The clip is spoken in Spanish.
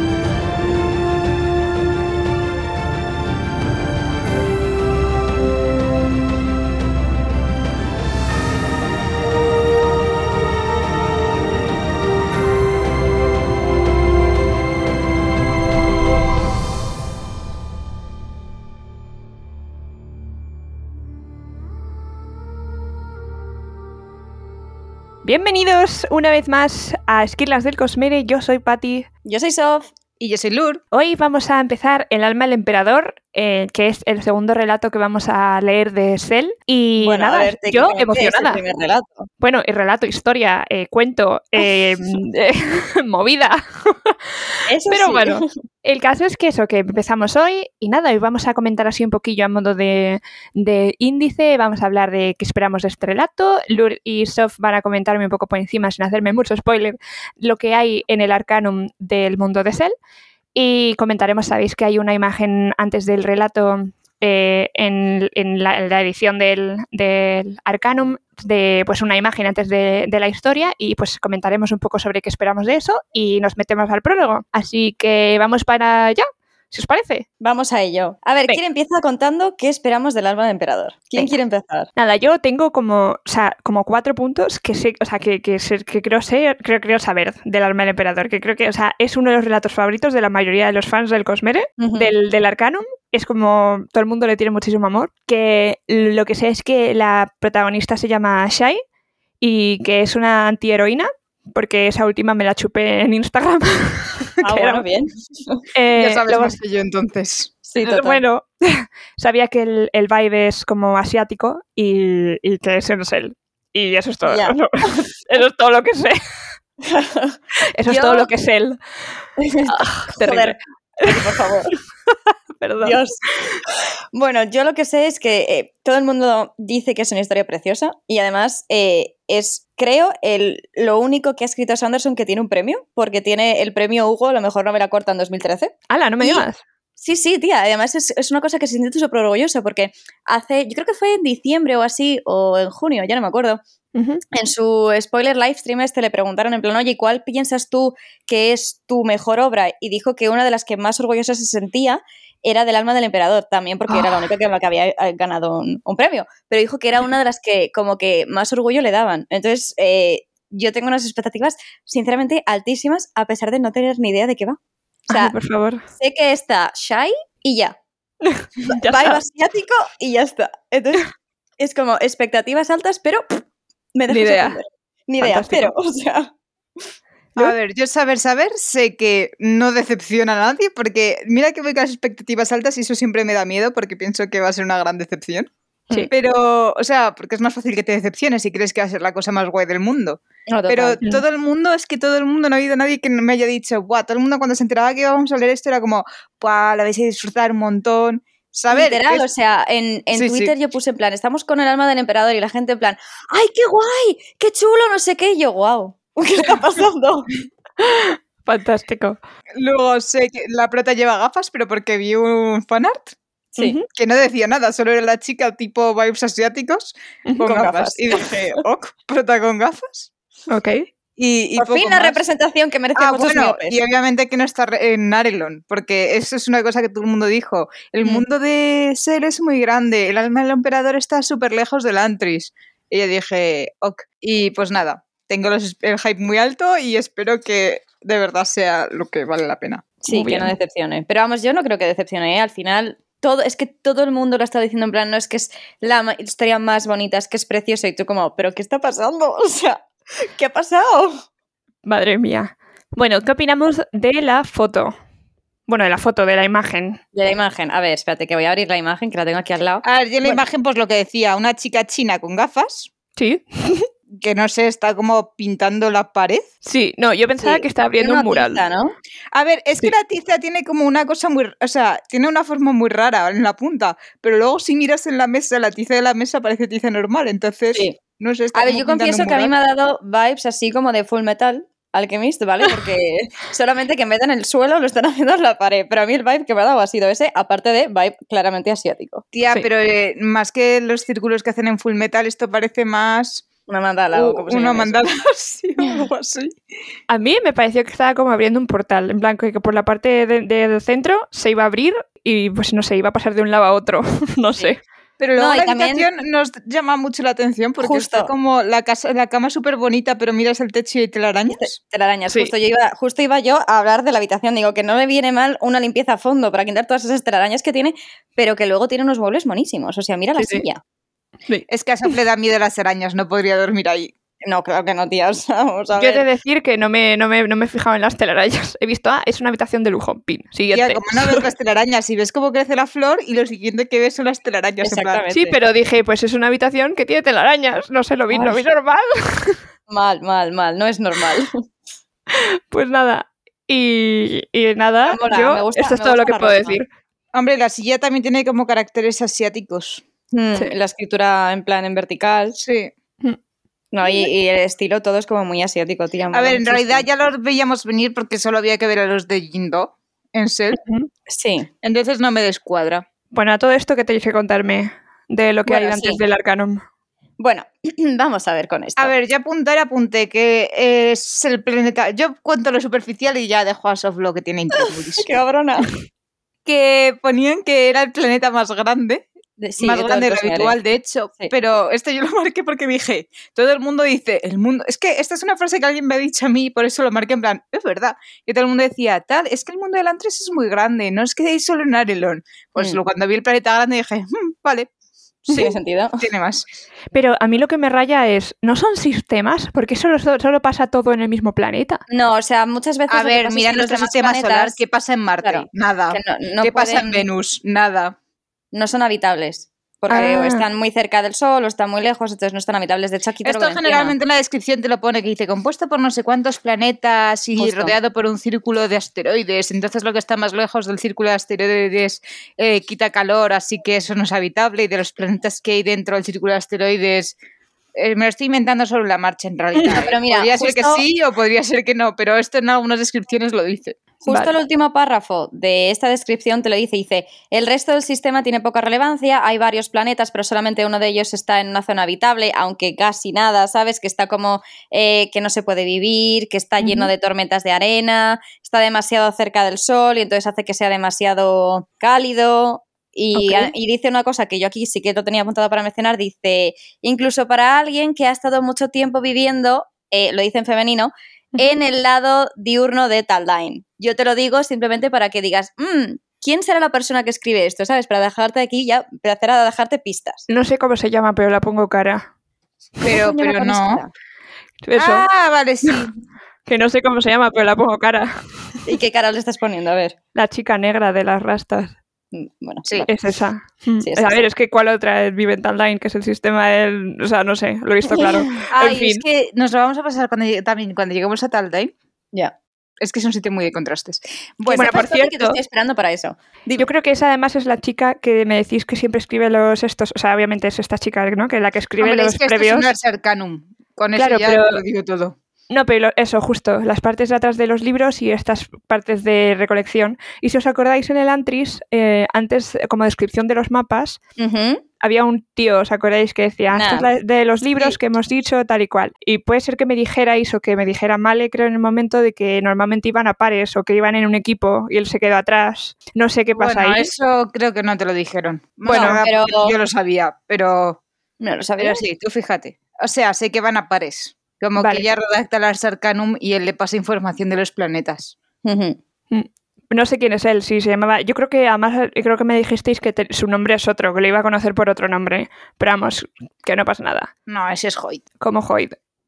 Bienvenidos una vez más a Esquilas del Cosmere. Yo soy Patti. Yo soy Sof. Y yo soy Lur. Hoy vamos a empezar El alma del emperador, eh, que es el segundo relato que vamos a leer de Sel. Y bueno, nada, a ver, yo técnicamente es el este emocionada. primer relato. Bueno, y relato, historia, eh, cuento, eh, eh, movida. Eso Pero sí. bueno, el caso es que eso, que empezamos hoy y nada, hoy vamos a comentar así un poquillo a modo de, de índice, vamos a hablar de qué esperamos de este relato, Lur y Sof van a comentarme un poco por encima, sin hacerme mucho spoiler, lo que hay en el arcanum del mundo de Cell y comentaremos, sabéis que hay una imagen antes del relato eh, en, en la, en la edición del, del Arcanum de pues una imagen antes de, de la historia y pues comentaremos un poco sobre qué esperamos de eso y nos metemos al prólogo. Así que vamos para allá, si os parece. Vamos a ello. A ver, Venga. ¿quién empieza contando qué esperamos del alma del emperador? ¿Quién Venga. quiere empezar? Nada, yo tengo como, o sea, como cuatro puntos que sé, o sea, que, que, sé- que creo sé, creo, creo saber del alma del emperador, que creo que, o sea, es uno de los relatos favoritos de la mayoría de los fans del Cosmere. Ujú. del, del Arcanum. Es como todo el mundo le tiene muchísimo amor. Que lo que sé es que la protagonista se llama Shai y que es una antiheroína, porque esa última me la chupé en Instagram. Ah, que era- bueno, bien. Eh, ya sabes luego- eh, más que yo entonces. pues, Sí, total. bueno, sabía que el, el vibe es como asiático y, y que ese no es él. Y eso es todo. Ya. ¿no? Eso es todo lo que sé. Eso es Yo- todo lo que es él. Terrible. Joder, por favor. Ah, Perdón. Dios. Bueno, yo lo que sé es que eh, todo el mundo dice que es una historia preciosa y además eh, es, creo, el, lo único que ha escrito Sanderson que tiene un premio, porque tiene el premio Hugo, a lo mejor no me la corta en 2013. Ala, no me Y- digas. Sí, sí, tía. Además es, es una cosa que se siente súper orgullosa porque hace, yo creo que fue en diciembre o así, o en junio, ya no me acuerdo, Ujú. en su spoiler live stream este le preguntaron en plan, oye, ¿cuál piensas tú que es tu mejor obra? Y dijo que una de las que más orgullosa se sentía era del alma del emperador, también porque era la única que, que había eh, ganado un, un premio, pero dijo que era una de las que como que más orgullo le daban. Entonces, eh, yo tengo unas expectativas sinceramente altísimas a pesar de no tener ni idea de qué va. O sea, Ay, por favor. sé que está Shy y ya. Ya Vibe está. asiático y ya está. Entonces, es como expectativas altas, pero pff, me dejo Ni idea. sorprender. Ni idea, Fantástico. pero, o sea, ¿No? A ver, yo saber, saber, sé que no decepciona a nadie, porque mira que voy con las expectativas altas y eso siempre me da miedo, porque pienso que va a ser una gran decepción. Sí. Pero, o sea, porque es más fácil que te decepciones si crees que va a ser la cosa más guay del mundo. Pero Mm. todo el mundo, es que todo el mundo, no ha habido nadie que me haya dicho, guau, todo el mundo cuando se enteraba que íbamos a leer esto era como, guau, la vais a disfrutar un montón. Saber, literal, es- o sea, en, en Sí, sí. Twitter yo puse en plan, estamos con el alma del emperador y la gente en plan, ¡ay, qué guay! ¡Qué chulo! No sé qué, y yo, wow. ¿Qué está pasando? Fantástico. luego sé que la prota lleva gafas, pero porque vi un fanart Sí, Ujú. que no decía nada, solo era la chica tipo vibes asiáticos con, Con gafas. gafas. Y dije, ok, prota con gafas. Ok. Y, y por poco fin la más. representación que merece Ah, muchos bueno, miopes. y obviamente que no está re- en Arelon, porque eso es una cosa que todo el mundo dijo. El Mm. mundo de Ser es muy grande, el alma del emperador está súper lejos del Antris. Y yo dije, ok. Y pues nada, tengo los- el hype muy alto y espero que de verdad sea lo que vale la pena. Sí, Muy que bien. no decepcione. Pero vamos, yo no creo que decepcione. ¿eh? Al final, todo, es que todo el mundo lo está diciendo en plan, no es que es la ma- historia más bonita, es que es preciosa. Y tú como, ¿pero qué está pasando? O sea, ¿qué ha pasado? Madre mía. Bueno, ¿qué opinamos de la foto? Bueno, de la foto, de la imagen. De la imagen. A ver, espérate, que voy a abrir la imagen, que la tengo aquí al lado. A ver, yo en la imagen, pues lo que decía, una chica china con gafas, Sí. que no sé, está como pintando la pared. Sí, no, yo pensaba Sí, que estaba Tiene abriendo una un mural. tiza, ¿no? A ver, es Sí. que la tiza tiene como una cosa muy. O sea, tiene una forma muy rara en la punta, pero luego si miras en la mesa, la tiza de la mesa parece tiza normal, entonces. Sí. No sé, está A ver, como yo pintando confieso un que a mí mural. me ha dado vibes así como de Full Metal Alchemist, ¿vale? Porque solamente que en vez de en el suelo lo están haciendo en la pared. Pero a mí el vibe que me ha dado ha sido ese, aparte de vibe claramente asiático. Tía, Sí. pero eh, más que los círculos que hacen en Full Metal, esto parece más Una mandala o Uh, u- como se una llama eso. mandala así o algo así. A mí me pareció que estaba como abriendo un portal, en plan que que por la parte de- de- del centro se iba a abrir y pues no sé, iba a pasar de un lado a otro, no sé. Pero No, luego y la también- habitación nos llama mucho la atención porque Justo. Este está como la, casa, la cama súper bonita, pero miras el techo y te la arañas. Telarañas. Sí. Justo, yo iba, justo iba yo a hablar de la habitación. Digo que no me viene mal una limpieza a fondo para quitar todas esas telarañas que tiene, pero que luego tiene unos muebles monísimos. O sea, mira la Sí, sí. silla. Es que a Saf le da miedo las arañas, no podría dormir ahí. No, claro que no, tía. O sea, vamos a Yo he de ver. decir que no me, no me, no me he fijado en las telarañas. He visto, ah, es una habitación de lujo, pin, Tía, siguiente. como no ves las telarañas y ves cómo crece la flor y lo siguiente que ves son las telarañas. en plan, Exactamente. Sí, pero dije, pues es una habitación que tiene telarañas, no sé, lo vi, lo vi Ay. normal. Mal, mal, mal. No es normal. Pues nada, y, y nada, Me mola, yo, me gusta- esto es me todo gusta lo que la puedo ropa. decir. Hombre, la silla también tiene como caracteres asiáticos. Mm, Sí. La escritura en plan en vertical. Sí. No, y, y el estilo todo es como muy asiático, tía. A mola ver, en muchísimo. realidad ya los veíamos venir porque solo había que ver a los de Jindo en Cell. Sí. Entonces no me descuadra. Bueno, a todo esto que tenéis que contarme de lo que Bueno, hay antes sí. del Arcanum. Bueno, vamos a ver con esto. A ver, yo apuntar, apunté que es el planeta. Yo cuento lo superficial y ya dejo a Sof lo que tiene Intrepidis. ¡Qué cabrona! que ponían que era el planeta más grande, De- sí, más de todos grande de lo los niveles. habitual, de hecho. Sí. Pero esto yo lo marqué porque dije, todo el mundo dice, el mundo. Es que esta es una frase que alguien me ha dicho a mí, por eso lo marqué en plan, es verdad. Y todo el mundo decía, tal, es que el mundo del Antris es muy grande, no os quedéis solo en Arelon. Pues Mm. lo- cuando vi el planeta grande dije, "Mm, vale, sí, ¿Tiene sentido? tiene más. Pero a mí lo que me raya es, ¿no son sistemas? Porque solo, solo pasa todo en el mismo planeta. No, o sea, muchas veces. A lo que pasa ver, es mira que los nuestro demás sistema solar, planetas ¿qué pasa en Marte? Claro, Nada. que no, no ¿Qué pasa en pueden- Venus? Nada. no son habitables. Porque o Ah. están muy cerca del sol o están muy lejos, entonces no están habitables. De hecho, aquí te lo Esto menciona. generalmente en la descripción te lo pone que dice compuesto por no sé cuántos planetas y Justo. rodeado por un círculo de asteroides. Entonces lo que está más lejos del círculo de asteroides eh, quita calor, así que eso no es habitable. Y de los planetas que hay dentro del círculo de asteroides, eh, me lo estoy inventando sobre la marcha en realidad. No, pero mira, podría ser justo- que sí o podría ser que no, pero esto en algunas descripciones lo dice. Justo Vale. el último párrafo de esta descripción te lo dice, dice, el resto del sistema tiene poca relevancia, hay varios planetas, pero solamente uno de ellos está en una zona habitable, aunque casi nada, ¿sabes? Que está como eh, que no se puede vivir, que está lleno Ujú. de tormentas de arena, está demasiado cerca del sol y entonces hace que sea demasiado cálido. Y, Ok. y dice una cosa que yo aquí sí que lo tenía apuntado para mencionar, dice, incluso para alguien que ha estado mucho tiempo viviendo, eh, lo dice en femenino, en el lado diurno de Taldain. Yo te lo digo simplemente para que digas, "Mm, ¿quién será la persona que escribe esto? ¿Sabes? Para dejarte aquí ya, para hacer a dejarte pistas. No sé cómo se llama, pero la pongo cara. Pero, Coño, pero me pones no. cara. Eso, Ah, vale, sí. que no sé cómo se llama, pero la pongo cara. ¿Y qué cara le estás poniendo? A ver. La chica negra de las rastas. Mm, Bueno, Sí. vale. Es esa. Mm. Sí, es a esa. ver, es que cuál otra es Vivental Line, que es el sistema del... O sea, no sé, lo he visto claro. Ay, es fin. que nos lo vamos a pasar cuando, llegue- también cuando lleguemos a tal day. Ya. Es que es un sitio muy de contrastes. Bueno, sepas, por Tony, que te cierto- estoy esperando para eso. Yo creo que esa además es la chica que me decís que siempre escribe los estos. O sea, obviamente es esta chica, ¿no? Que la que escribe Hombre, los es que esto es previos. un Ars Arcanum. Con eso Claro, ya pero- te lo digo todo. No, pero lo- eso, justo, las partes de atrás de los libros y estas partes de recolección. Y si os acordáis en el Antris, eh, antes, eh, como descripción de los mapas, Ujú. había un tío, ¿os acordáis? Que decía, Nah. "Esta es la de los libros Sí. que hemos dicho, tal y cual. Y puede ser que me dijerais o que me dijera Male, creo, en el momento de que normalmente iban a pares o que iban en un equipo y él se quedó atrás. No sé qué pasa bueno, ahí. eso creo que no te lo dijeron. Bueno, Nada, pero- porque yo lo sabía, pero... No lo Pero sabía. sí, tú fíjate. O sea, sé que van a pares. Como Vale. que ella redacta el Ars Arcanum y él le pasa información de los planetas. Ujú. No sé quién es él, si se llamaba. Yo creo que además eh, creo que me dijisteis que te- su nombre es otro, que lo iba a conocer por otro nombre. Pero vamos, que no pasa nada. No, ese es Hoyt. Eh. Como Hoyt.